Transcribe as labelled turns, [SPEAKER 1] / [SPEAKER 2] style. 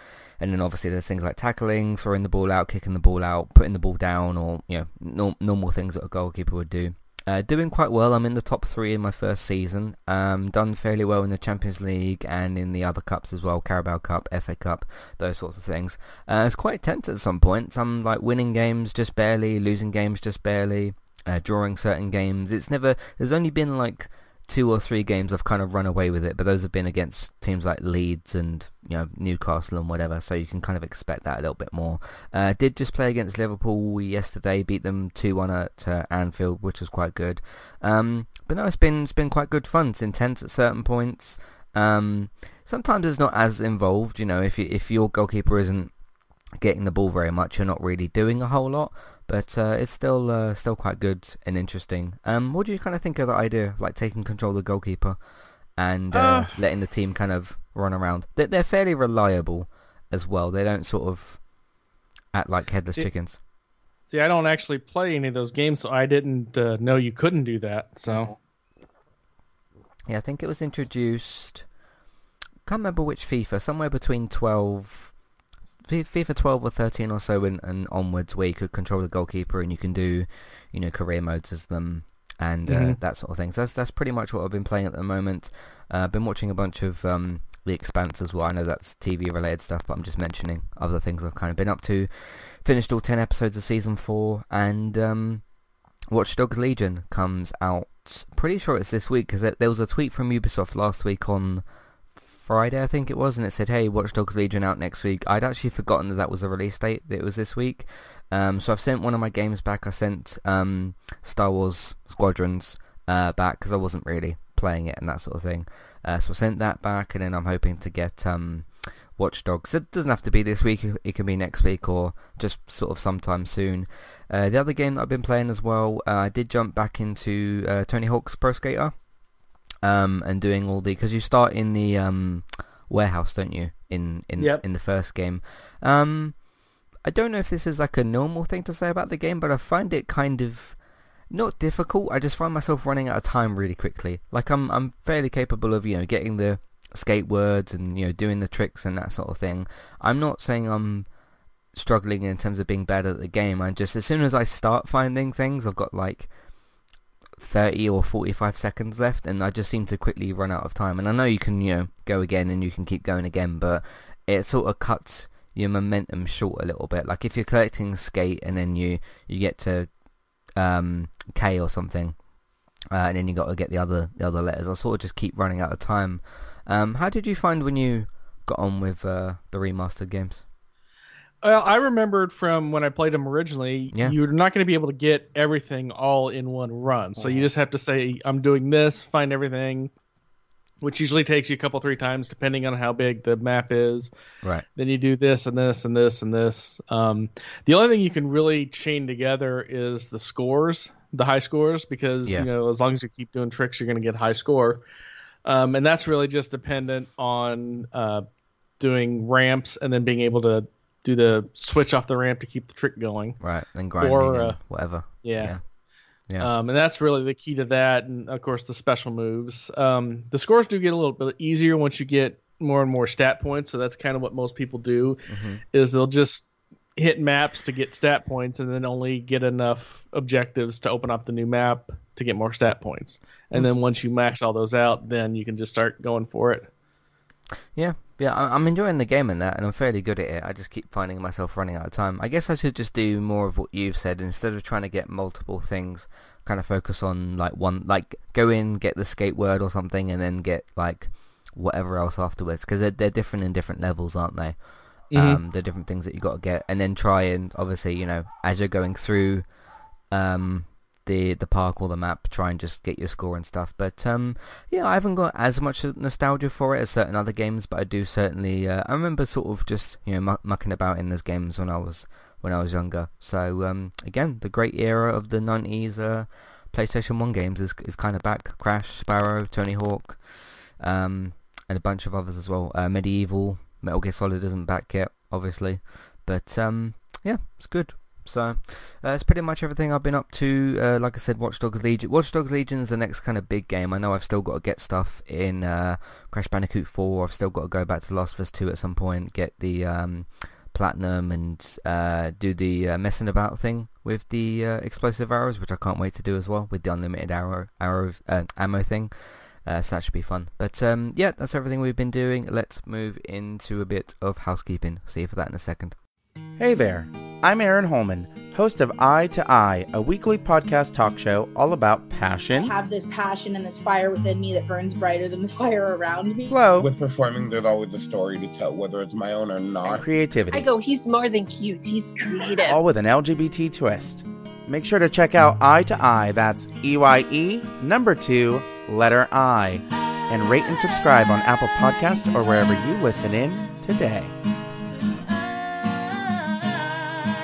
[SPEAKER 1] And then obviously there's things like tackling, throwing the ball out, kicking the ball out, putting the ball down, or you know no, normal things that a goalkeeper would do. Uh, doing quite well. I'm in the top three in my first season. Um, done fairly well in the Champions League and in the other cups as well, Carabao Cup, FA Cup, those sorts of things. Uh, it's quite tense at some points. I'm like winning games just barely, losing games just barely, uh, drawing certain games. It's never. There's only been like two or three games I've kind of run away with it, but those have been against teams like Leeds and you know Newcastle and whatever, so you can kind of expect that a little bit more. Uh, did just play against Liverpool yesterday, beat them two one at uh, Anfield, which was quite good. Um, but no, it's been it's been quite good fun. It's intense at certain points. Um, sometimes it's not as involved, you know, if you, if your goalkeeper isn't getting the ball very much, you're not really doing a whole lot but uh, it's still uh, still quite good and interesting. Um, what do you kind of think of the idea of like taking control of the goalkeeper and uh, uh, letting the team kind of run around? They're, they're fairly reliable as well. They don't sort of act like headless see, chickens.
[SPEAKER 2] See, I don't actually play any of those games, so I didn't uh, know you couldn't do that. So,
[SPEAKER 1] yeah, I think it was introduced. Can't remember which FIFA. Somewhere between twelve FIFA 12 or 13 or so and, and onwards where you could control the goalkeeper and you can do, you know, career modes as them and uh, mm-hmm. that sort of thing. So that's that's pretty much what I've been playing at the moment. Uh, I've been watching a bunch of um, The Expanse as well. I know that's TV related stuff, but I'm just mentioning other things I've kind of been up to. Finished all 10 episodes of season 4 and um, Watch Dogs Legion comes out. Pretty sure it's this week because there was a tweet from Ubisoft last week on Friday, I think it was, and it said, "Hey, Watch Dogs Legion out next week." I'd actually forgotten that that was a release date. That it was this week. Um, so I've sent one of my games back. I sent um, Star Wars Squadrons uh, back because I wasn't really playing it and that sort of thing. Uh, so I sent that back, and then I'm hoping to get um, Watch Dogs. It doesn't have to be this week. It can be next week or just sort of sometime soon. Uh, the other game that I've been playing as well, uh, I did jump back into uh, Tony Hawk's Pro Skater um, and doing all the because you start in the um, warehouse, don't you? In in
[SPEAKER 2] yep.
[SPEAKER 1] in the first game. Um, I don't know if this is like a normal thing to say about the game, but I find it kind of not difficult. I just find myself running out of time really quickly. Like I'm I'm fairly capable of you know getting the skate words and you know doing the tricks and that sort of thing. I'm not saying I'm struggling in terms of being bad at the game. I'm just as soon as I start finding things, I've got like 30 or 45 seconds left and I just seem to quickly run out of time. And I know you can, you know, go again and you can keep going again, but it sort of cuts your momentum short a little bit. Like if you're collecting skate and then you, you get to um, K or something, uh, and then you got to get the other the other letters. I sort of just keep running out of time. Um, how did you find when you got on with uh, the remastered games?
[SPEAKER 2] Well, I remembered from when I played them originally, yeah. you're not going to be able to get everything all in one run. So you mm-hmm. just have to say, I'm doing this, find everything, which usually takes you a couple, three times, depending on how big the map is.
[SPEAKER 1] Right.
[SPEAKER 2] Then you do this and this and this and this. Um, the only thing you can really chain together is the scores, the high scores, because, yeah. you know, as long as you keep doing tricks, you're going to get high score. Um, and that's really just dependent on uh, doing ramps and then being able to do the switch off the ramp to keep the trick going.
[SPEAKER 1] Right, and grinding or, uh, whatever.
[SPEAKER 2] Yeah. yeah. Yeah. Um, and that's really the key to that, and of course the special moves. Um, the scores do get a little bit easier once you get more and more stat points. So that's kind of what most people do, mm-hmm. is they'll just hit maps to get stat points, and then only get enough objectives to open up the new map to get more stat points. And mm-hmm. then once you max all those out, then you can just start going for it.
[SPEAKER 1] Yeah, yeah, I'm enjoying the game and that, and I'm fairly good at it. I just keep finding myself running out of time. I guess I should just do more of what you've said instead of trying to get multiple things. Kind of focus on like one, like go in, get the skate word or something, and then get like whatever else afterwards because they're they're different in different levels, aren't they? Mm-hmm. Um, the different things that you got to get, and then try and obviously, you know, as you're going through um, the the park or the map, try and just get your score and stuff. But um, yeah, I haven't got as much nostalgia for it as certain other games, but I do certainly. Uh, I remember sort of just you know muck- mucking about in those games when I was when I was younger. So um, again, the great era of the '90s uh, PlayStation One games is is kind of back. Crash, Spyro, Tony Hawk, um, and a bunch of others as well. Uh, MediEvil, Metal Gear Solid isn't back yet, obviously, but um, yeah, it's good. So uh, that's pretty much everything I've been up to. Uh, like I said, Watch Dogs Legion. Watch Dogs Legion is the next kind of big game. I know I've still got to get stuff in uh, Crash Bandicoot 4. I've still got to go back to Last of Us 2 at some point, get the um, platinum and uh, do the uh, messing about thing with the uh, explosive arrows, which I can't wait to do as well with the unlimited arrow, arrow ammo thing. Uh, so that should be fun. But um, yeah, that's everything we've been doing. Let's move into a bit of housekeeping. See you for that in a second.
[SPEAKER 3] Hey there, I'm Aaron Holman, host of Eye to Eye, a weekly podcast talk show all about passion.
[SPEAKER 4] I have this passion and this fire within me that burns brighter than the fire around me.
[SPEAKER 3] Flow.
[SPEAKER 5] With performing, there's always a story to tell, whether it's my own or not.
[SPEAKER 3] And creativity.
[SPEAKER 6] I go, he's more than cute, he's creative.
[SPEAKER 3] All with an LGBT twist. Make sure to check out Eye to Eye, that's E Y E, number two, letter I. And rate and subscribe on Apple Podcast or wherever you listen in today.